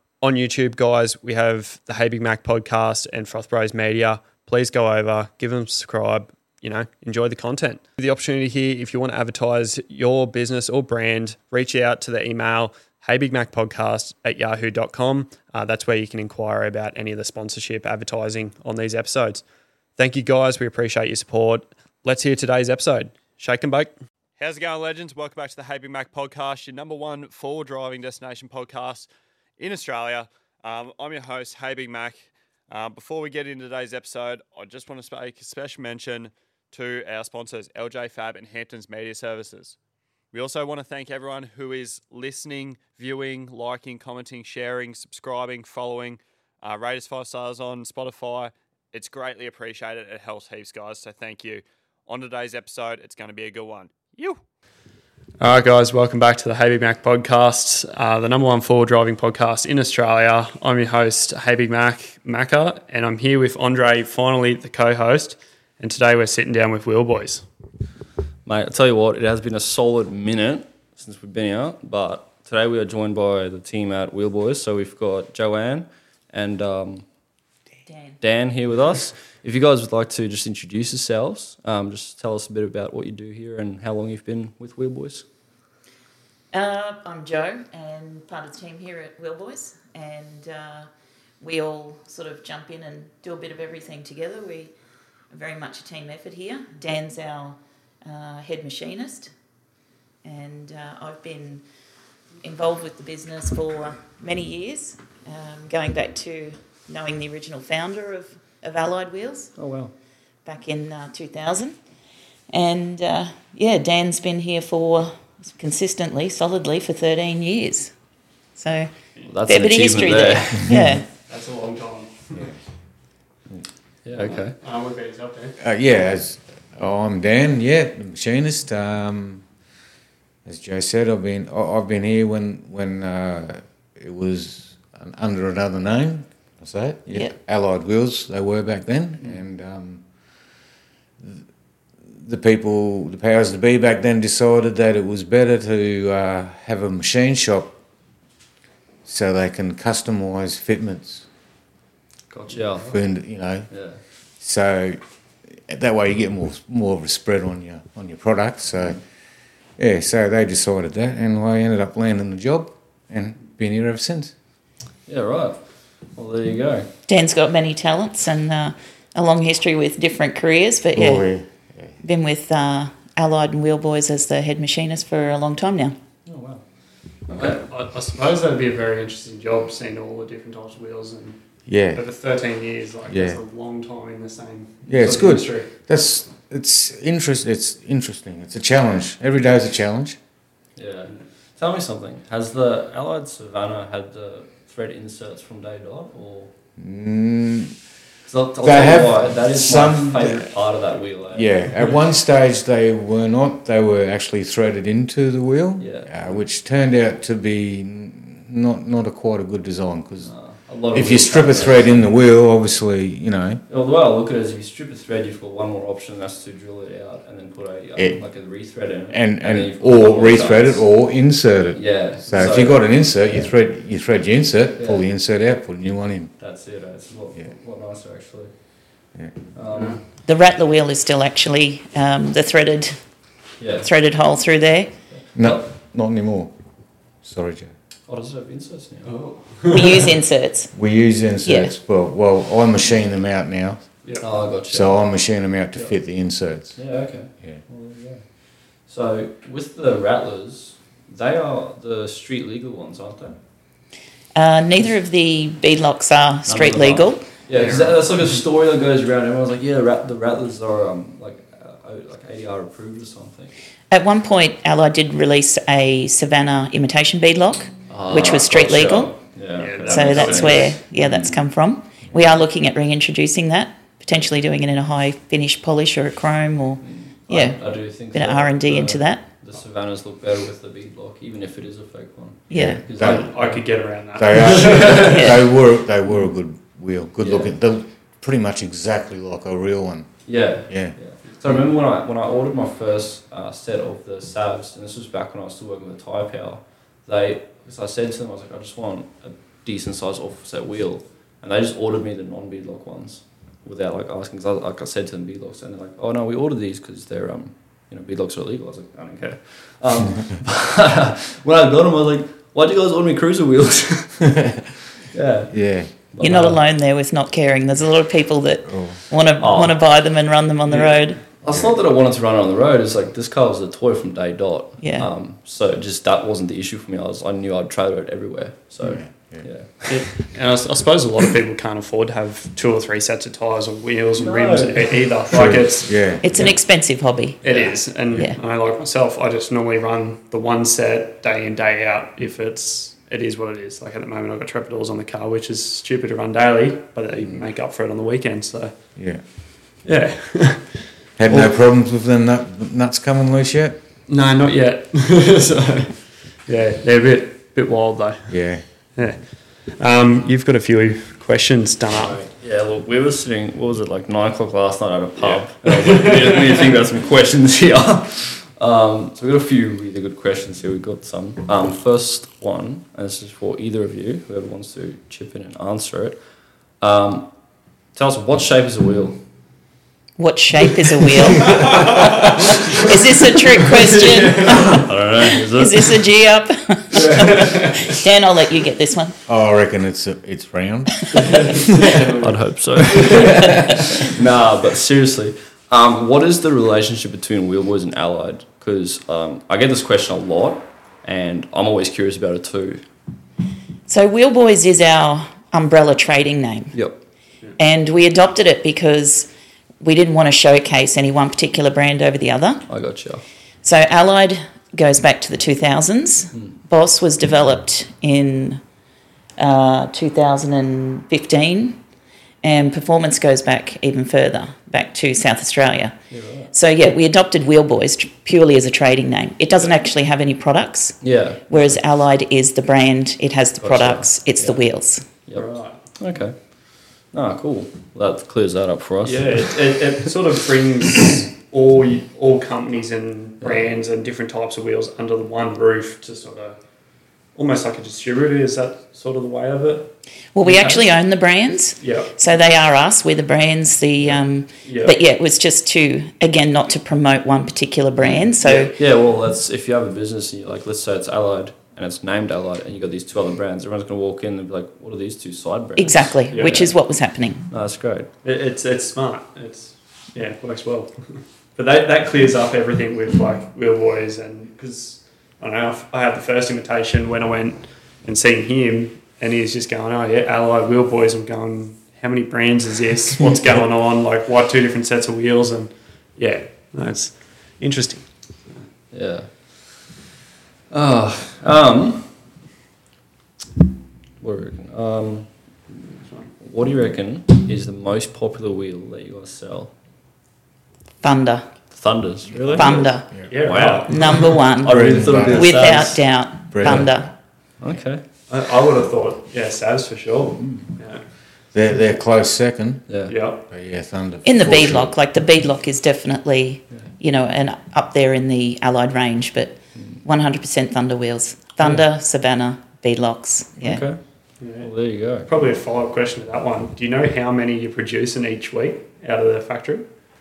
On YouTube, guys, we have the Hey Big Mac podcast and Froth Bros Media. Please go over, give them a subscribe, you know, enjoy the content. The opportunity here, if you want to advertise your business or brand, reach out to the email heybigmacpodcast at yahoo.com. Uh, that's where you can inquire about any of the sponsorship advertising on these episodes. Thank you, guys. We appreciate your support. Let's hear today's episode. Shake and bake. How's it going, legends? Welcome back to the Hey Big Mac podcast, your number one four driving destination podcast in Australia. Um, I'm your host, Hey Big Mac. Uh, before we get into today's episode, I just want to make a special mention to our sponsors, LJ Fab and Hamptons Media Services. We also want to thank everyone who is listening, viewing, liking, commenting, sharing, subscribing, following. Uh, rate us five stars on Spotify. It's greatly appreciated. It helps heaps, guys. So thank you. On today's episode, it's going to be a good one. You. All right, guys, welcome back to the Hey Big Mac podcast, uh, the number one four driving podcast in Australia. I'm your host, Hey Big Mac Macca, and I'm here with Andre, finally the co host. And today we're sitting down with Wheel Boys. Mate, I'll tell you what, it has been a solid minute since we've been out, but today we are joined by the team at Wheelboys. So we've got Joanne and um, Dan. Dan here with us. If you guys would like to just introduce yourselves, um, just tell us a bit about what you do here and how long you've been with Wheelboys. Uh, I'm Joe and part of the team here at Wheel Boys, and uh, we all sort of jump in and do a bit of everything together. We are very much a team effort here. Dan's our uh, head machinist, and uh, I've been involved with the business for many years, um, going back to knowing the original founder of, of Allied Wheels Oh, wow. back in uh, 2000. And uh, yeah, Dan's been here for consistently, solidly for 13 years. So, That's fair bit of history there. yeah. That's a long time. Yeah, okay. Um, what about yourself, Dan? Uh, yeah, as, oh, I'm Dan. Yeah, the machinist. Um, as Joe said, I've been I- I've been here when when uh, it was un- under another name. I say it. Yep. Allied Wheels. They were back then, and um, th- the people, the powers to be back then, decided that it was better to uh, have a machine shop so they can customise fitments. Gotcha. For, you know, Yeah. so that way you get more more of a spread on your on your product. So yeah, so they decided that, and I ended up landing the job and been here ever since. Yeah, right. Well, there you go. Dan's got many talents and uh, a long history with different careers, but yeah, been with uh, Allied and Wheel Boys as the head machinist for a long time now. Oh, wow. I, I suppose that'd be a very interesting job, seeing all the different types of wheels and yeah, over 13 years, like Yeah. that's a long time in the same. Yeah, it's sort of good. Industry. that's it's interest. It's interesting. It's a challenge. Every day is a challenge. Yeah. Tell me something. Has the Allied Savannah had the thread inserts from day dot or? Mm, 'cause I'll, I'll They tell you have why, that is some- my favorite part of that wheel. eh? yeah, at one stage they were not. They were actually threaded into the wheel, Yeah. uh, which turned out to be n- not not a quite a good design because Uh, a lot of if you wheels strip a have that. thread in the wheel, obviously you know Well, the way I look at it is if you strip a thread, you've got one more option, that's to drill it out and then put a, uh, It- like a rethread in it. and then and you've got or more rethread it options. or insert it. Yeah. So, if you've got an insert, you thread you thread your insert, pull Yeah. the insert out, put a new one in. That's it, eh? it's a lot, Yeah. lot nicer actually. Yeah. Um, The rattler wheel is still actually um, the threaded yeah. threaded hole through there. No, not anymore. Sorry, Joe. Oh, does it have inserts now? Oh, We use inserts. We use inserts. Well, well, I machine them out now, yeah. Oh, gotcha. so I machine them out to Yeah. fit the inserts. yeah, okay. Yeah. Well, there you go. So with the rattlers, they are the street legal ones, aren't they? Uh, neither of the beadlocks are street them are. legal. Yeah, 'cause that, that's like a story that goes around. Everyone's like, yeah, the, rat, the rattlers are um, like uh, O- like ADR approved or something. At one point, Allied did release a Savannah imitation beadlock, which was street gotcha. legal. Yeah. Yeah, okay. That so makes that's sense. where yeah, Mm. that's come from. We are looking at reintroducing that, potentially doing it in a high finish polish or a chrome or yeah, I, I do think bit of that R and D the- into that. The Savannahs look better with the bead lock, even if it is a fake one. Yeah, 'Cause They- they- I could get around that. They are, yeah. they were they were a good wheel, good Yeah. looking. They're pretty much exactly like a real one. yeah, Yeah. Yeah. So I remember when I when I ordered my first uh, set of the Savs, and this was back when I was still working with Tyre Power. They, because I said to them, I was like, I just want a decent sized offset wheel, and they just ordered me the non beadlock ones without like asking. 'cause I, like I said to them, beadlocks, and they're like, Oh no, we ordered these because they're um, you know, beadlocks are illegal. I was like, I don't care. Um, when I got them, I was like, Why'd you guys order me cruiser wheels? yeah, Yeah. but, You're not uh, alone there with not caring. There's a lot of people that Oh. want to Oh. want to buy them and run them on the Yeah. road. It's not that I wanted to run it on the road. It's like this car was a toy from day dot. Yeah. Um, so just that wasn't the issue for me. I was I knew I'd trade it everywhere. So Yeah, yeah. yeah. Yeah. And I, s- I suppose a lot of people can't afford to have two or three sets of tires or wheels and No. rims e- either. Like it's yeah. It's an expensive hobby. it is, and Yeah. I like myself. I just normally run the one set day in day out. If it's it is what it is. Like at the moment, I've got trepidors on the car, which is stupid to run daily, but they Mm. make up for it on the weekend. So Yeah. yeah, Had no problems with them nut, nuts coming loose yet. no, not yet. so yeah, they're a bit bit wild though. Yeah. Yeah, um, you've got a few questions done up. So, yeah, look, we were sitting. What was it like nine o'clock last night at a pub? And I was like, we, need- we need to think about some questions here. Um, so we got a few really good questions here. We got some. Um, first one, and this is for either of you, whoever wants to chip in and answer it. Um, tell us what shape is a wheel? What shape is a wheel? is this a trick question? I don't know. Is it? Is this a G up? Dan, I'll let you get this one. Oh, I reckon it's it's round. I'd hope so. nah, but seriously, um, what is the relationship between Wheelboys and Allied? Because um, I get this question a lot, and I'm always curious about it too. So Wheel Boys is our umbrella trading name, Yep. and we adopted it because we didn't want to showcase any one particular brand over the other. I got you. So Allied goes back to the 2000s. Boss was developed in uh, 2015, and Performance goes back even further, back to South Australia. So yeah, we adopted Wheel Boys tr- purely as a trading name. It doesn't actually have any products, Yeah. whereas Allied is the brand. It has the Gotcha. products. It's the Yeah. wheels. Yep. Right. Okay. Ah, cool. That clears that up for us. Yeah, it, it, it sort of brings all all companies and brands and different types of wheels under the one roof to sort of almost like a distributor. Is that sort of the way of it? Well, we Okay. actually own the brands, Yeah. so they are us. We're the brands. The um, Yeah. but yeah, it was just to again not to promote one particular brand. So yeah, yeah, well, that's if you have a business and you like, let's say it's Allied and it's named Allied, and you got these two other brands. Everyone's gonna walk in and be like, "What are these two side brands?" exactly, Yeah. which is what was happening. No, that's great. It, it's it's smart. It's yeah, it works well. but that that clears up everything with like wheel boys and because I don't know I've- I had the first invitation when I went and seen him and he's just going oh yeah Alloy wheel boys. I'm going how many brands is this? What's going on? Like why two different sets of wheels and yeah that's interesting. Yeah. Ah, um, what do you reckon? Um, what do you reckon is the most popular wheel that you guys sell? Thunder, Thunders, really? Thunder, Yeah Wow. wow. number one, I really thought it'd be the without Sabs. doubt, Brilliant. Thunder. Okay. I, I would have thought yeah Savs for sure. Yeah They're, they're close second. Yeah. yeah But yeah, Thunder. In the for bead sure. lock, like the bead lock is definitely, you know, and up there in the allied range, but Mm. 100% Thunder wheels. Thunder, Savannah, bead locks. Yeah. Okay. yeah. Well, there you go. Probably a follow up question to that one. Do you know how many you produce in each week out of the factory?